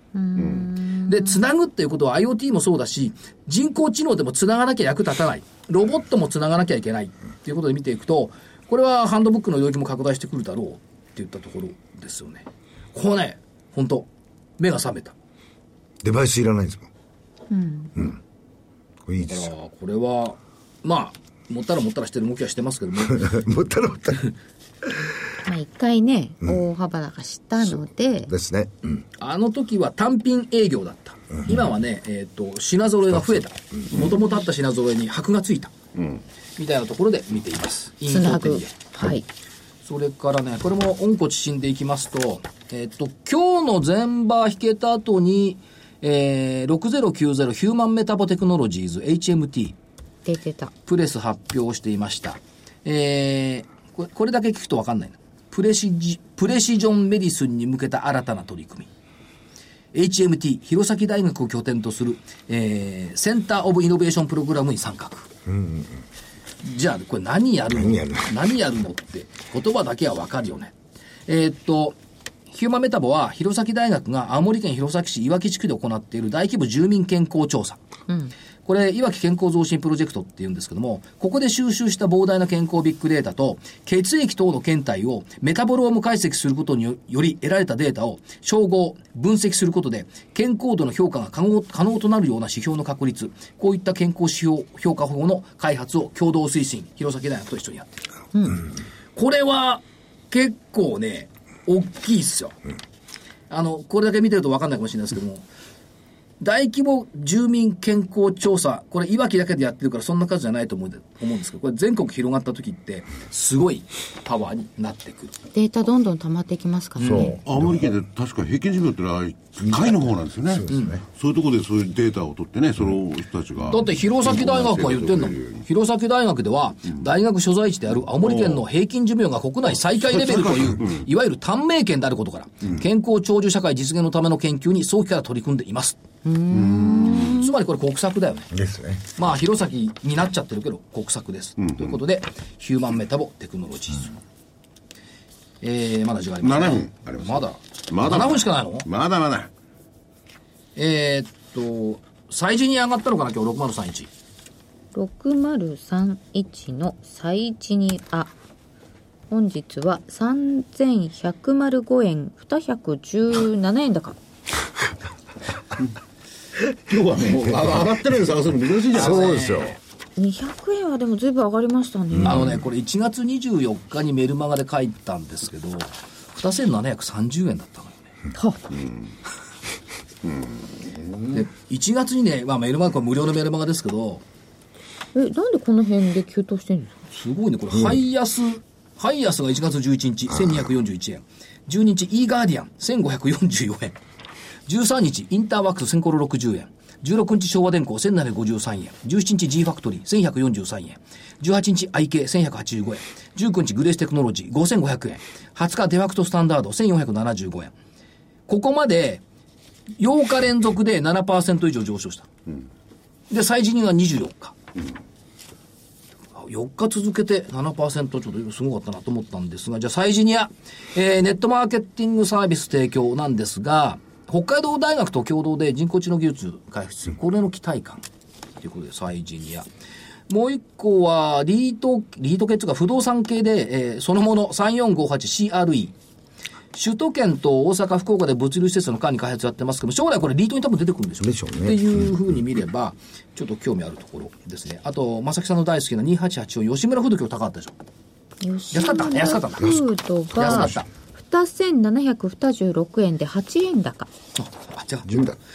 で、つなぐっていうことは IoT もそうだし、人工知能でもつながなきゃ役立たない。ロボットもつながなきゃいけない。っていうことで見ていくと、これはハンドブックの領域も拡大してくるだろうって言ったところですよね。こうね、本当目が覚めた。デバイスいらないんですもんうん、これいいでいすや よーこれは、まあ、持ったら持ったらしてる動きはしてますけども、もったいなかったまあ一回ね、大幅高したので、ですね、あの時は単品営業だった。今はね、えっ、と、品揃えが増えた。もともとあった品揃えに箔がついた。みたいなところで見ています。インつなフぐォテリ。はい。アそれからね、これも温故知新でいきますと、えっ、と、今日の前場引けた後に、えー、6090ヒューマンメタボテクノロジーズ HMT。出てた。プレス発表していました。えー、これこれだけ聞くと分かんないな。プレシジ、プレシジョンメディスンに向けた新たな取り組み。HMT、弘前大学を拠点とする、えー、センターオブイノベーションプログラムに参画。じゃあ、これ何やるの何やるの何やるのって、言葉だけは分かるよね。えーっと、ヒューマンメタボは、弘前大学が青森県弘前市岩木地区で行っている大規模住民健康調査。これ、いわき健康増進プロジェクトっていうんですけども、ここで収集した膨大な健康ビッグデータと、血液等の検体をメタボローム解析することによより得られたデータを照合、分析することで、健康度の評価が可能可能となるような指標の確立、こういった健康指標評価法の開発を共同推進、弘前大学と一緒にやっている。これは結構ね、大きいですよ、あのこれだけ見てると分かんないかもしれないですけども大規模住民健康調査これいわきだけでやってるからそんな数じゃないと思うんで思うんですけどこれ全国広がった時ってすごいパワーになってくるデータどんどん溜まってきますからね。青森県で確か平均寿命ってのは下位の方なんですよねそういうところでそういうデータを取ってねその人たちがだって弘前大学が言ってんだもん弘前大学では大学所在地である青森県の平均寿命が国内最下位レベルといういわゆる短命県であることから健康長寿社会実現のための研究に早期から取り組んでいますつまりこれ国策だよねですねまあ弘前になっちゃってるけど国策ですということでヒューマンメタボテクノロジーズえーまだ時間あります7分ありますまだまだ7分しかないのまだまだえーっと最時に上がったのかな今日6031 6031の最一にあ本日は3105円217円高今日はもうあ上がってるのに探すの難しいじゃないそうですよ200円はでも随分上がりましたね、あのね、これ1月24日にメルマガで書いたんですけど、2730円だったからね。 で1月にね、まあ、メルマガこれ無料のメルマガですけど、えなんでこの辺で急騰してるんですかすごいね、これ、ハイ安、ハイ安が1月11日、1241円。12日、イーガーディアン、1544円。13日、インターワークス、1560円。16日、昭和電工、1753円。17日、G ファクトリー、1143円。18日、IK、1185円。19日、グレーステクノロジー、5500円。20日、デファクトスタンダード、1475円。ここまで、8日連続で7%以上上昇した。で、最辞任が24日。4日続けて7%ちょっとすごかったなと思ったんですが、じゃあサイジニア、えーネットマーケティングサービス提供なんですが、北海道大学と共同で人工知能技術開発する、これの期待感ということで、サイジニア。もう一個は、リート、リート系というか不動産系で、えーそのもの 3458CRE。首都圏と大阪、福岡で物流施設の管理開発やってますけど、将来これリートに多分出てくるんでしょうね。でしょうねっていうふうに見れば、ちょっと興味あるところですね。あと、正木さんの大好きな2884、吉村フード今日高かったでしょ。吉かったね安かった村フードが安かっ2726円で8円高あ、違う。順だ